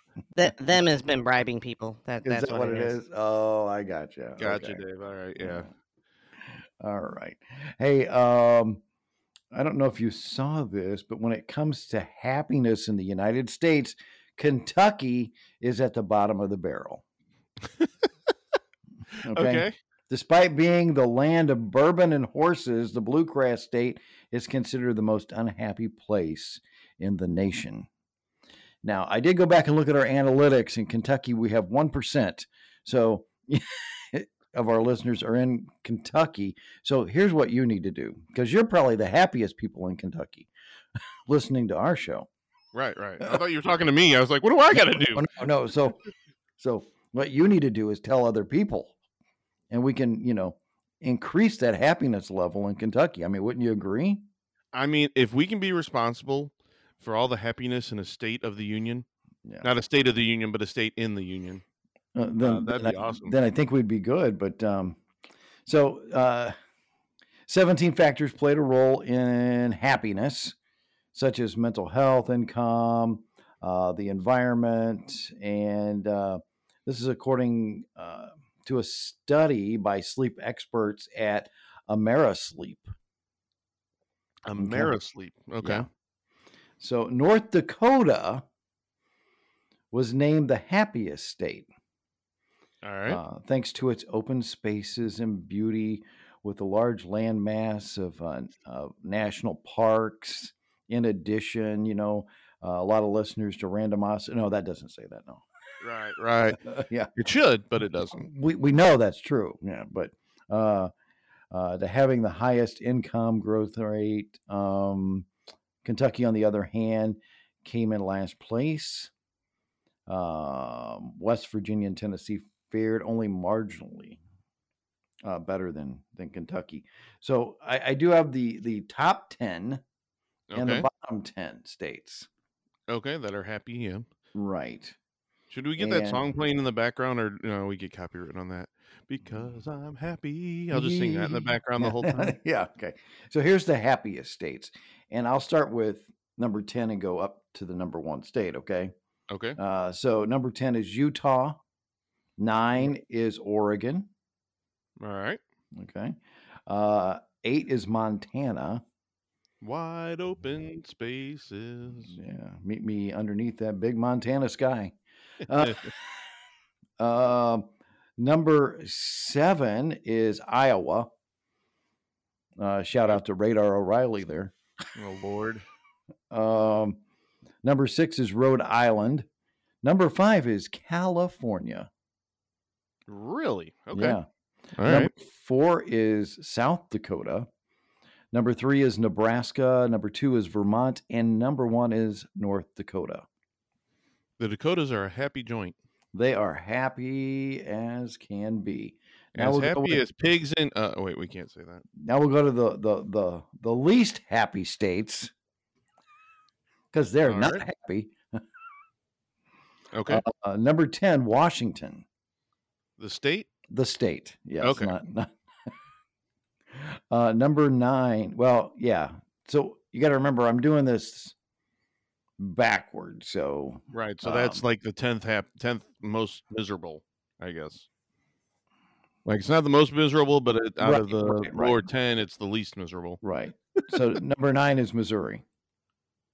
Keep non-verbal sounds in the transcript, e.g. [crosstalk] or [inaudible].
Th- them has been bribing people. That, is that's that what it is? Oh, I got you. Gotcha, Dave. All right, yeah. All right. Hey, um, I don't know if you saw this, but when it comes to happiness in the United States, Kentucky is at the bottom of [laughs] the barrel. Okay. Despite being the land of bourbon and horses, the Bluegrass State is considered the most unhappy place in the nation. Now, I did go back and look at our analytics. In Kentucky, we have 1%. So, [laughs] of our listeners are in Kentucky. So, here's what you need to do because you're probably the happiest people in Kentucky [laughs] listening to our show. Right, right. [laughs] I thought you were talking to me. I was like, "What do I got to Oh, do?" no, no. So, so what you need to do is tell other people, and we can, you know, increase that happiness level in Kentucky. I mean, wouldn't you agree? I mean, if we can be responsible for all the happiness in a state of the union, Yeah. not a state of the union, but a state in the union. Uh, then that'd then be I, awesome. Then I think we'd be good. But um, so, uh, seventeen factors played a role in happiness, such as mental health, income, uh, the environment, and uh, this is according uh, to a study by sleep experts at Amerisleep. Amerisleep. Okay. Yeah. So North Dakota was named the happiest state, All right. uh, thanks to its open spaces and beauty, with a large landmass of uh, uh, national parks. In addition, you know, uh, a lot of listeners to randomosity. No, that doesn't say that. No, [laughs] right, right. yeah, It should, but it doesn't. we we know that's true. Yeah, but uh, uh, to having the highest income growth rate, um, Kentucky, on the other hand, came in last place. Um, West Virginia and Tennessee fared only marginally uh, better than than Kentucky. So I, I do have the the top ten and Okay. the bottom ten states. Okay, that are happy. Yeah. Right. Should we get that And- song playing in the background, or no? We get copyrighted on that because I'm happy. I'll just sing that in the background the whole [laughs] time. yeah, okay. So here's the happiest states. And I'll start with number 10 and go up to the number one state, okay? Okay. Uh, so number 10 is Utah, nine is Oregon, All right. okay? Uh, eight is Montana. Wide open spaces. Yeah, meet me underneath that big Montana sky. [laughs] Uh, [laughs] Um, number seven is Iowa. Uh, shout out to Radar O'Reilly there. oh Lord. Um, number six is Rhode Island. Number five is California. Really? Okay. Yeah. All Number right. four is South Dakota. Number three is Nebraska. Number two is Vermont. And number one is North Dakota. The Dakotas are a happy joint. They are happy as can be. Now As we'll, go happy with- as pigs in. Uh, wait, we can't say that. now we'll go to the the the, the least happy states because they're All not right. happy. Okay. Uh, number ten, Washington. the state. the state. Yes. Okay. Not, not [laughs] uh, number nine. Well, yeah. So you got to remember, I'm doing this backwards. So Right. So that's Um, like the tenth hap tenth most miserable, I guess. Like it's not the most miserable, but it, out of Right, the right, right. lower ten, it's the least miserable. right. So number nine is Missouri.